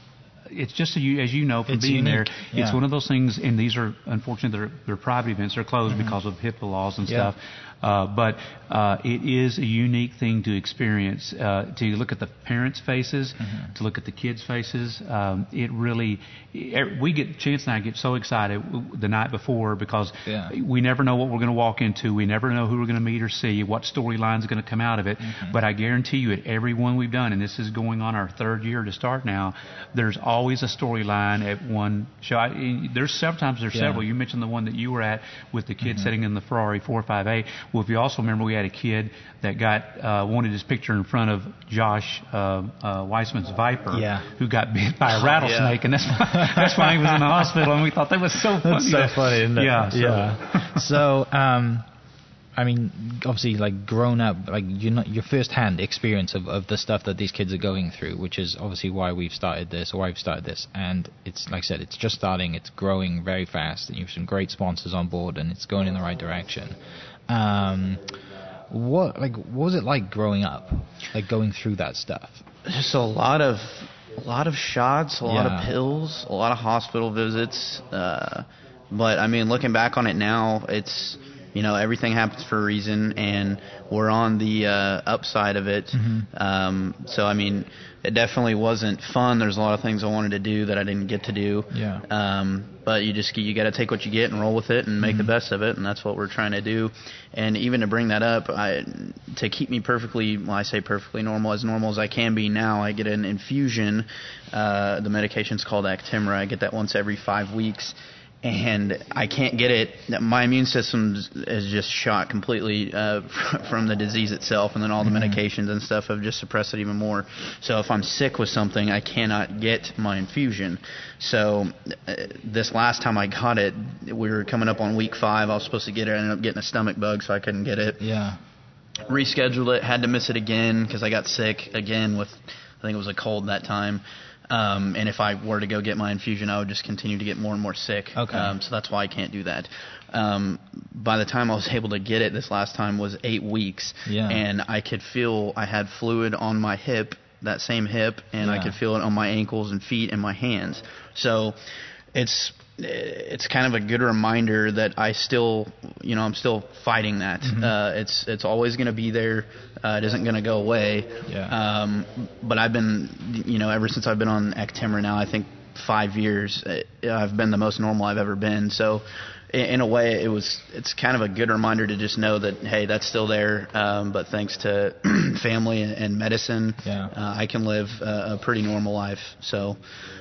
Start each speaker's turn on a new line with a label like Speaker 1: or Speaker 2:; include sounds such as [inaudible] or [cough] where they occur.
Speaker 1: It's just a, you- as you know from
Speaker 2: It's
Speaker 1: being there.
Speaker 2: unique,
Speaker 1: It's one of those things, and these are unfortunately they're, they're private events. They're closed because of HIPAA laws and
Speaker 2: Mm-hmm. Yeah.
Speaker 1: stuff. Uh, but uh, it is a unique thing to experience. Uh, to look at the parents' faces,
Speaker 2: Mm-hmm.
Speaker 1: to look at the kids' faces. Um, it really, we get Chance and I get so excited the night before because
Speaker 2: Yeah.
Speaker 1: we never know what we're going to walk into. We never know who we're going to meet or see, what storyline is going to come out of it.
Speaker 2: Mm-hmm.
Speaker 1: But I guarantee you, at every one we've done, and this is going on our third year to start now, there's always a storyline at one show. I, there's several times there's
Speaker 2: Yeah. Mm-hmm.
Speaker 1: several. You mentioned the one that you were at with the kid sitting in the Ferrari 458. Well, if you also remember, we had a kid that got uh, wanted his picture in front of Josh uh, uh, Weissman's Viper,
Speaker 2: Yeah.
Speaker 1: who got bit by a rattlesnake, and that's why, [laughs] that's why he was in the hospital. And we thought that was so funny.
Speaker 2: That's so funny, isn't it?
Speaker 1: Yeah. So.
Speaker 2: Yeah. so, um, I mean, obviously, like grown up, like you're not your first-hand experience of, of the stuff that these kids are going through, which is obviously why we've started this, or why we've started this, and it's like I said, it's just starting, it's growing very fast, and you have some great sponsors on board, and it's going in the right direction. Um, what like what was it like growing up, like going through that stuff?
Speaker 3: Just a lot of a lot of shots, a lot
Speaker 2: Yeah.
Speaker 3: of pills, a lot of hospital visits. Uh, but I mean, looking back on it now, it's you know everything happens for a reason, and we're on the uh, upside of it. Um, so I mean, it definitely wasn't fun. There's a lot of things I wanted to do that I didn't get to do.
Speaker 2: Yeah.
Speaker 3: Um, but you just you got to take what you get and roll with it and make the best of it, and that's what we're trying to do. And even to bring that up, I to keep me perfectly, well, I say perfectly normal, as normal as I can be now. I get an infusion. Uh, the medication's called Actemra. I get that once every five weeks. And I can't get it. My immune system is just shot completely uh, from the disease itself, and then all the medications and stuff have just suppressed it even more. So if I'm sick with something, I cannot get my infusion. So uh, this last time I got it, we were coming up on week five. I was supposed to get it. I ended up getting a stomach bug, so I couldn't get it.
Speaker 2: Yeah.
Speaker 3: Rescheduled it. Had to miss it again because I got sick again with, I think it was a cold that time. Um, and if I were to go get my infusion, I would just continue to get more and more sick.
Speaker 2: Okay.
Speaker 3: Um, so that's why I can't do that. Um, by the time I was [laughs] able to get it this last time was eight weeks.
Speaker 2: Yeah.
Speaker 3: And I could feel I had fluid on my hip, that same hip, and I could feel it on my ankles and feet and my hands. So it's it's kind of a good reminder that I still, you know, I'm still fighting that.
Speaker 2: Mm-hmm.
Speaker 3: Uh, it's it's always going to be there. Uh, it isn't going to go away.
Speaker 2: Yeah.
Speaker 3: Um, but I've been, you know, ever since I've been on Actemra now, I think five years, uh, I've been the most normal I've ever been. So. In in a way, it was. It's kind of a good reminder to just know that hey, that's still there. Um, but thanks to [clears throat] family and, and medicine,
Speaker 2: Yeah.
Speaker 3: uh, I can live a, a pretty normal life. So,